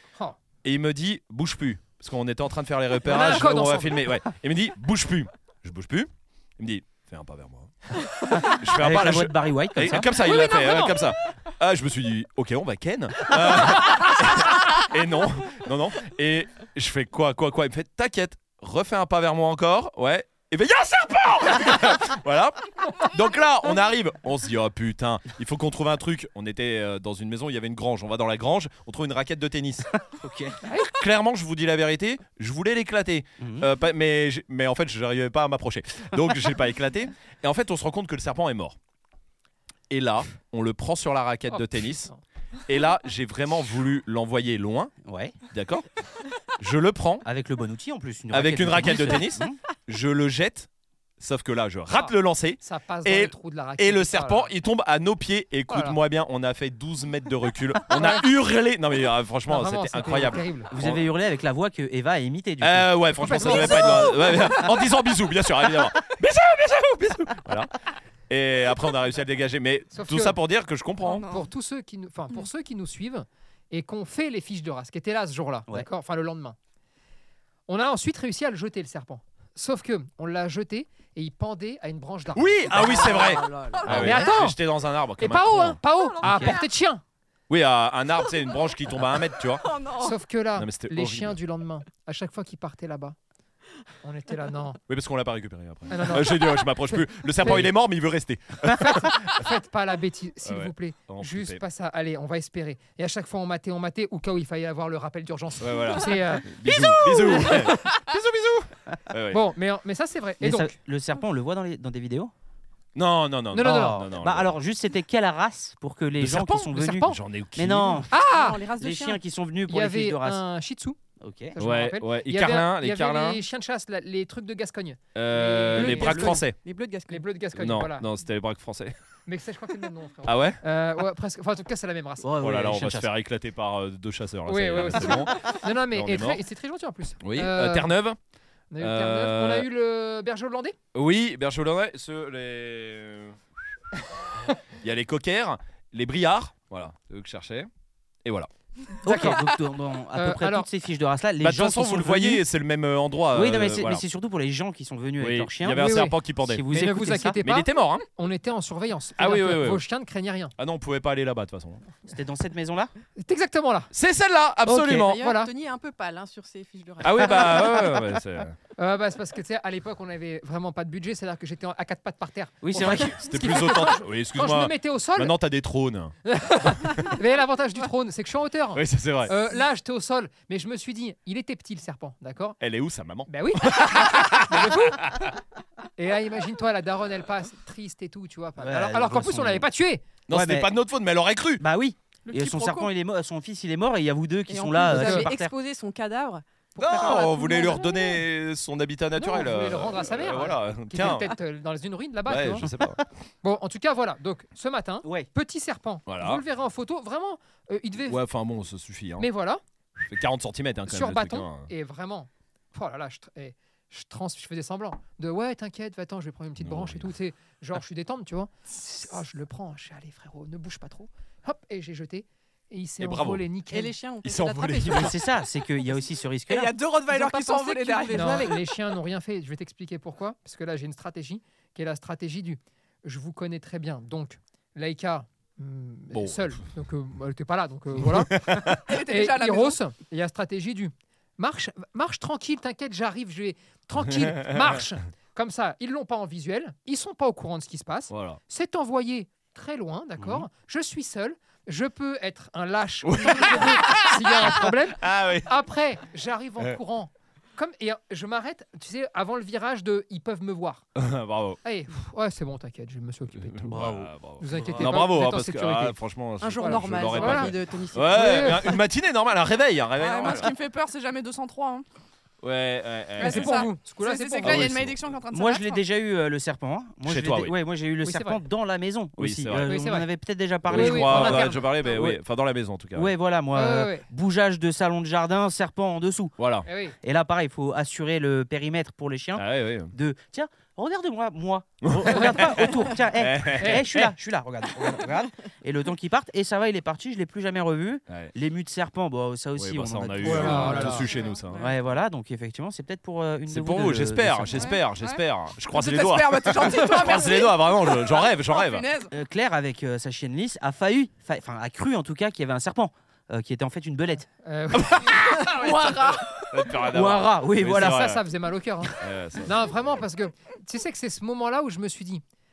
Oh. Et il me dit, bouge plus. Parce qu'on était en train de faire les On a un repérages, code on va ensemble. filmer. Ouais. Il me dit, bouge plus. Je bouge plus. Il me dit, fais un pas vers moi. je fais un Avec la pas là. voix Je... de Barry White, comme Et- ça. Comme ça, il Oui, l'a oui, non, fait, vraiment. euh, comme ça. Ah, je me suis dit, ok, on va Ken. Euh, et non, non, non. Et je fais quoi, quoi, quoi Il me fait, t'inquiète, refais un pas vers moi encore. Ouais. Et ben, il y a un serpent Voilà. Donc là, on arrive, on se dit, oh putain, il faut qu'on trouve un truc. On était euh, dans une maison, il y avait une grange. On va dans la grange, on trouve une raquette de tennis. Ok. Clairement, je vous dis la vérité, je voulais l'éclater. Mhm. Euh, pas- mais, j'ai- mais en fait, je n'arrivais pas à m'approcher. Donc, j'ai pas éclaté. Et en fait, on se rend compte que le serpent est mort. Et là, on le prend sur la raquette Oh, de tennis. putain. Et là, j'ai vraiment voulu l'envoyer loin. Ouais, D'accord Je le prends, avec le bon outil en plus. Avec une raquette de ouais. je le jette. Sauf que là, je rate le lancer. Ça passe dans Et- les trous de la raquette. Et le Oh là serpent, là. il tombe à nos pieds. Écoute-moi bien, on a fait 12 mètres de recul. On a hurlé. Non, mais euh, Non, franchement, Ah, vraiment, c'était incroyable. terrible. Vous avez hurlé avec la voix que Eva a imitée, du coup. Oh. Euh, ouais, franchement, ça devrait pas être. ouais, ouais. en disant bisous, bien sûr, évidemment. Bisous, bisous, bisous. Voilà. Et après, on a réussi à le dégager. Mais Sauf tout que- ça pour dire que je comprends. Ah Oh, Non. Pour tous ceux qui nous, enfin pour ceux qui nous suivent et qu'on fait les fiches de race, qui étaient là ce jour-là, Ouais. d'accord, enfin le lendemain. On a ensuite réussi à le jeter le serpent. Sauf que on l'a jeté et il pendait à une branche d'arbre. Oui, ah oui, c'est vrai. Oh là là. Ah oui. Mais attends. J'étais dans un arbre. Et Comme un pas haut, con. hein, pas haut, à Ok. portée de chien. Oui, à- un arbre, c'est une branche qui tombe à un mètre, tu vois. Oh non Sauf que là, Non, mais c'était les horrible. chiens du lendemain, à chaque fois qu'ils partaient là-bas, on était là, non, Oui, parce qu'on l'a pas récupéré après. Ah, non, non. Euh, J'ai dit, ouais, je m'approche plus. Le serpent, Mais- il est mort, mais il veut rester. faites pas la bêtise, s'il Ah ouais. vous plaît. Oh, Juste flippé. pas ça. Allez, on va espérer. Et à chaque fois, on matait, on matait, au cas où il fallait avoir le rappel d'urgence. Ouais, voilà. C'est, euh, Bisous, bisous. Ouais. bisous, bisous. Ouais, ouais. Bon, mais, euh, mais ça, c'est vrai. Et Mais ça- donc, le serpent, on le voit dans, les, dans des vidéos Non, non, non. Non, non, non, non, non, Bah non. alors, juste, c'était quelle race pour que les Le gens serpent, qui sont le venus. serpent. J'en ai aucune. Mais non, ah Non, les races de les chiens. chiens qui sont venus Il y pour les fiches avait de race. un shih tzu. Ok. ça, je me Ouais, rappelle. ouais. Il Et y avait un- Carlin, il y les avait Carlins, les chiens de chasse, la- les trucs de Gascogne, euh, les- les braques les- français. Les bleus de les Gascogne. bleus de Gascogne. Non, voilà. non, c'était les braques français. Mais ça, je crois que c'est le même nom, frère. Ah ouais Euh, ouais, presque. Enfin, en tout cas, c'est la même race. Ouais, Oh ouais, là les là, on chiens va de se faire éclater par euh, deux chasseurs. là, Oui, ça y est, oui, oui, c'est c'est bon. Non, non, mais Là, on et est très- mort. et c'est très gentil en plus. Oui, Euh, euh, Terre-Neuve. On a eu, le Terre-Neuve, Euh, on a eu le berger hollandais. Oui, berger hollandais. ceux, les... Il y a les coquers, les briards. Voilà, eux que je cherchais. Et voilà. Ok, donc dans, dans à Euh, peu près alors- toutes ces fiches de race là, les Bah, de toute gens qui façon, sont vous le venus- voyez, c'est le même euh, endroit. Oui, non, mais euh, c'est voilà. mais c'est surtout pour les gens qui sont venus Oui, avec leurs Il y chiens. avait un Oui, oui. serpent qui pendait. Si vous Mais ne écoutez vous ça, inquiétez Mais il pas, était mort, hein on était en surveillance. Ah oui, C'est-à-dire oui, que oui, Vos oui. chiens ne craignaient rien. Ah non, on pouvait pas aller là-bas de toute façon. c'était dans cette maison là. C'est exactement là. C'est celle-là, absolument. Ok. D'ailleurs, voilà. Tony est un peu pâle hein, sur ses fiches de race. Oh, Ah oui, bah ouais, ouais, ouais, c'est- Euh, bah, c'est parce que tu sais, à l'époque, on n'avait vraiment pas de budget. C'est-à-dire que j'étais en- à quatre pattes par terre. Oui, c'est Bon, vrai. que- c'était plus authentique. Oui, Quand je me excuse-moi. mettais au sol, Maintenant, t'as des trônes. mais l'avantage du trône, c'est que je suis en hauteur. Oui, ça, c'est vrai. Euh, là, j'étais au sol, mais je me suis dit, il était petit le serpent, d'accord Elle est où sa maman Ben oui. Et là, imagine-toi, la daronne, elle passe triste et tout, tu vois. pas- Ouais, alors les alors qu'en gens plus, on sont- l'avait pas tué. Non, Ouais, c'était mais- pas de notre faute, mais elle aurait cru. Bah oui. Le Et son quiproquo. serpent, il est mort, son fils, il est mort, et il y a vous deux qui Et en sont plus, là vous euh, avez par terre. exposé son cadavre. pour faire peur à Non, on tout voulait le lui monde. redonner son habitat naturel. on voulait le euh, rendre à sa mère, hein, Voilà, Qui était tiens. peut-être euh, dans les urines là-bas. tu Ouais, vois. je sais pas. Bon, en tout cas, voilà. Donc, ce matin, Ouais. petit serpent. Voilà. Vous le verrez en photo. Vraiment, euh, il devait. Ouais, enfin bon, ça suffit. Hein. Mais voilà, Ça fait 40 cm quand même. sur le truc, bâton. hein. Et vraiment. Oh là là, je, tra- eh, je, trans... je faisais semblant. De ouais, t'inquiète, attends, je vais prendre une petite Non, branche et oui. tout. tu sais. Genre, je suis détente, tu vois. Ah, je le prends. Je suis allé, frérot, ne bouge pas trop. Hop, et j'ai jeté. Et il s'est Et bravo. envolé Et nickel. les chiens ont pu Ils sont envolés. l'attraper. Mais c'est ça, c'est qu'il y a aussi ce Et il y risque-là. a deux Rottweilers Ils ont pas qui sont pensé envolés qu'ils derrière. voulaient- Non, jouer avec. les chiens n'ont rien fait. Je vais t'expliquer pourquoi. Parce que là, j'ai une stratégie qui est la stratégie du je vous connais très bien. Donc, Laïka, hmm, elle est Bon. seule. Donc, euh, elle n'était pas là. Donc, euh, voilà. Elle était Et déjà à la maison. Hiros, il y a la stratégie du marche, marche tranquille, t'inquiète, j'arrive, je vais. Tranquille, marche. Comme ça, ils l'ont pas en visuel. Ils sont pas au courant de ce qui se passe. Voilà. C'est envoyé très loin, d'accord Je suis seul. Je peux être un lâche Oui. autant que je veux, s'il y a un problème. Ah oui. Après, j'arrive en Euh. courant. Comme, et euh, je m'arrête, tu sais, avant le virage de ils peuvent me voir. bravo. Allez, pff, ouais, c'est bon, t'inquiète, je me suis occupé de tout. Ouais, bravo. Vous inquiétez Non, pas, bravo, vous êtes hein, en parce que sécurité. Eh, ah, franchement. Un je- jour voilà, je normal, l'aurais dans pas la fait. vie de Tony fait. Sinclair. Ouais, mais une matinée normale, un réveil, un réveil Ouais, moi, normal. ce qui me fait peur, c'est jamais 203. Hein. Ouais, ouais, ouais. Mais Ah, c'est c'est pour ça. vous. Ce coup-là, C'est c'est c'est pour que vous. là, Ah il y oui, a une c'est malédiction qui est en train de Moi, je s'abattre. l'ai déjà eu euh, le serpent. hein. Moi, Chez je l'ai toi, dé- oui. ouais, moi j'ai eu le Oui, c'est serpent vrai. dans la maison Oui, aussi. c'est vrai. Euh, Oui, c'est on vrai. en avait peut-être déjà Je parlé, Oui, je oui, crois. crois, en ouais, interne. je parlais, mais oui. Ouais. Enfin, dans la maison en tout cas. Ouais, voilà, moi, Ouais, euh, ouais, ouais. bougeage de salon de jardin, serpent en dessous. Voilà. Eh oui. Et là, pareil, il faut assurer le périmètre pour les chiens. Ah ouais, ouais. De tiens, regarde-moi, moi. Re- regarde pas autour. Tiens, hé, Ouais. hé, je suis là, je suis là, regarde, regarde, regarde. Et le temps qu'il parte, et ça va, il est parti, je l'ai plus jamais revu. Ouais. L'ému de serpent, bon, ça aussi, Oui, bah, on ça, en on a tous eu Ouais, euh, ouais, tous ouais. eu chez nous, ça. hein. Ouais, voilà, donc effectivement, c'est peut-être pour euh, une C'est de pour deux, vous, le- le j'espère, serpent. j'espère, j'espère. Je croise les Je doigts. t'espère, bah, t'es gentil, Ah, toi, Je croise merci. les doigts, vraiment, je- j'en rêve, j'en Oh, rêve. punaise. Euh, Claire, avec euh, sa chienne lisse, a failli, fa- enfin, a cru en tout cas qu'il y avait un serpent. euh, qui était en fait une belette. Euh, Ou un rat. Ça fait rien Ou un d'avoir. rat, oui, Ah, Oui, voilà. c'est ça, vrai. ça faisait mal au cœur. hein. Ouais, ça- Non, vraiment, parce que tu sais que c'est ce moment-là où je me suis dit,